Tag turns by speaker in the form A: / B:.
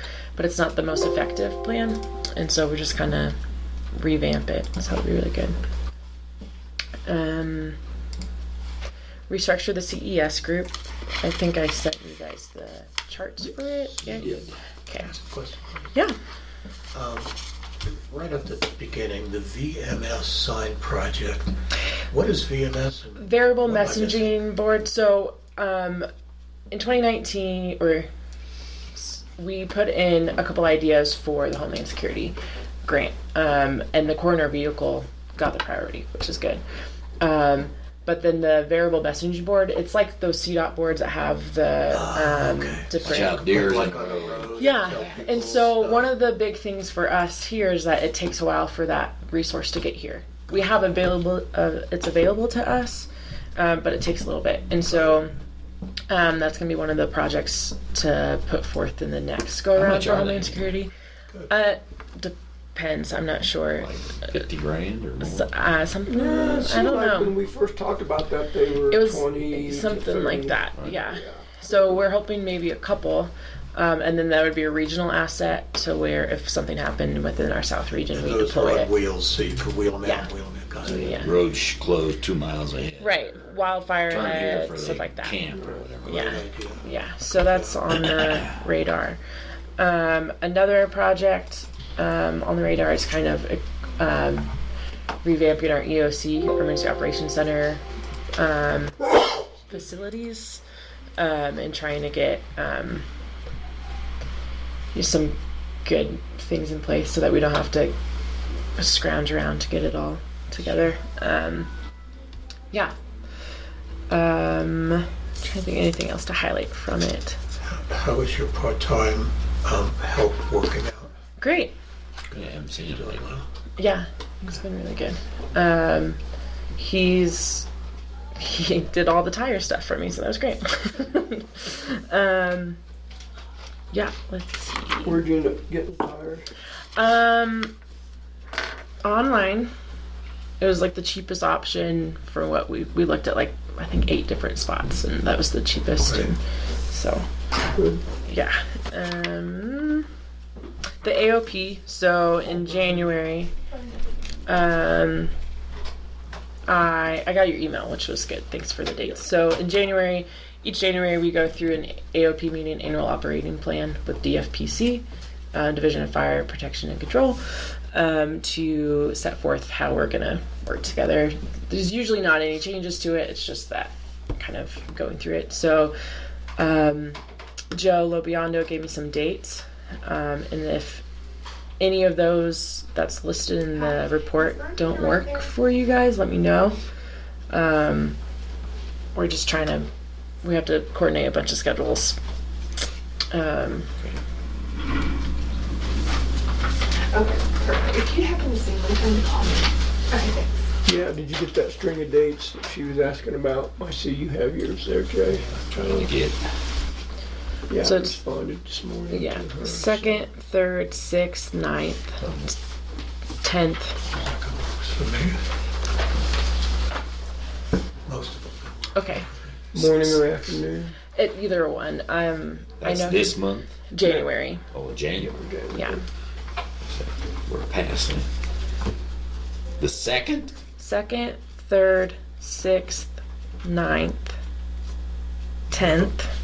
A: but it's not the most effective plan, and so we're just kind of revamp it. So it'll be really good. Um, restructure the CES group. I think I sent you guys the charts for it. Yeah.
B: Yeah.
A: Okay.
C: Ask a question.
A: Yeah.
C: Um, Right at the beginning, the VMS sign project. What is VMS? and-
A: variable
C: Oh, I guess.
A: messaging board. So, um, in 2019, or s- we put in a couple ideas for the Homeland Security grant, um, and the coroner vehicle got the priority, which is good. Um, but then the variable messaging board, it's like those CDOT boards that have the
C: Ah,
A: um,
C: okay.
A: different.
B: Yeah, deers
C: Like
B: and-
C: on a road, tell
A: Yeah,
C: people
A: and so
C: stuff.
A: one of the big things for us here is that it takes a while for that resource to get here. We have available, uh, it's available to us, um, but it takes a little bit, and so um, that's going to be one of the projects to put forth in the next go around
B: much
A: for
B: are
A: Homeland
B: they?
A: Security. Uh, depends. I'm not sure.
B: Like fifty grand or
A: So,
B: more.
A: uh, something
D: Yeah, it
A: I
D: seemed
A: don't
D: like
A: know.
D: When we first talked about that, they were
A: it was
D: 20 to
A: something like
D: 30.
A: that yeah.
D: Yeah.
A: so we're hoping maybe a couple um, and then that would be a regional asset to where if something happened within our south region we
C: Those
A: deploy
C: are on
A: it
C: wheels, so you put wheel mount,
A: Yeah.
C: wheel mount. kind of-
A: yeah
B: Roads sh- closed two miles ahead.
A: right wildfire
B: Turn here for
A: ahead,
B: the
A: stuff like that
B: camp or whatever.
A: Yeah.
C: Great idea.
A: yeah so that's on the radar um, another project um, on the radar is kind of um, revamping our eoc emergency operations center um, facilities um, and trying to get um, just some good things in place so that we don't have to scrounge around to get it all together um, yeah um, trying to think of anything else to highlight from it.
C: How is your part-time um, help working out?
A: Great.
B: Yeah, I haven't seen it lately.
A: Yeah, he's been really good. Um, he's he did all the tire stuff for me, so that was great. um, yeah, let's see.
D: Where'd you end up getting tires?
A: Um, online, it was like the cheapest option for what we we looked at like I think eight different spots, and that was the cheapest. And so,
D: Good.
A: yeah. Um, the AOP. So in January, um, I I got your email, which was good. Thanks for the dates. So in January. Each January, we go through an AOP meeting, annual operating plan with DFPC uh, Division of Fire Protection and Control um, to set forth how we're going to work together. There's usually not any changes to it, it's just that kind of going through it. So, um, Joe Lobiondo gave me some dates, um, and if any of those that's listed in the report don't work for you guys, let me know. Um, we're just trying to, we have to coordinate a bunch of schedules. Um,
E: Okay, perfect. If you happen to see one, tell me to call me. Okay, thanks.
D: Yeah, did you get that string of dates that she was asking about? I see you have yours there, Jay.
B: Trying to get
D: Yeah,
A: So
D: I
A: it's-
D: responded this morning.
A: Yeah.
B: Mm-hmm.
D: to her.
A: Second, third, sixth, ninth, tenth.
C: Works for me. Most of them.
A: Okay.
D: Morning or afternoon?
A: It, either one. Um, I
B: that's
A: know
B: this Mm-hmm. month.
A: January.
B: Oh, January.
D: Okay.
A: Yeah.
B: We're passing. The second?
A: Second, third, sixth, ninth, tenth.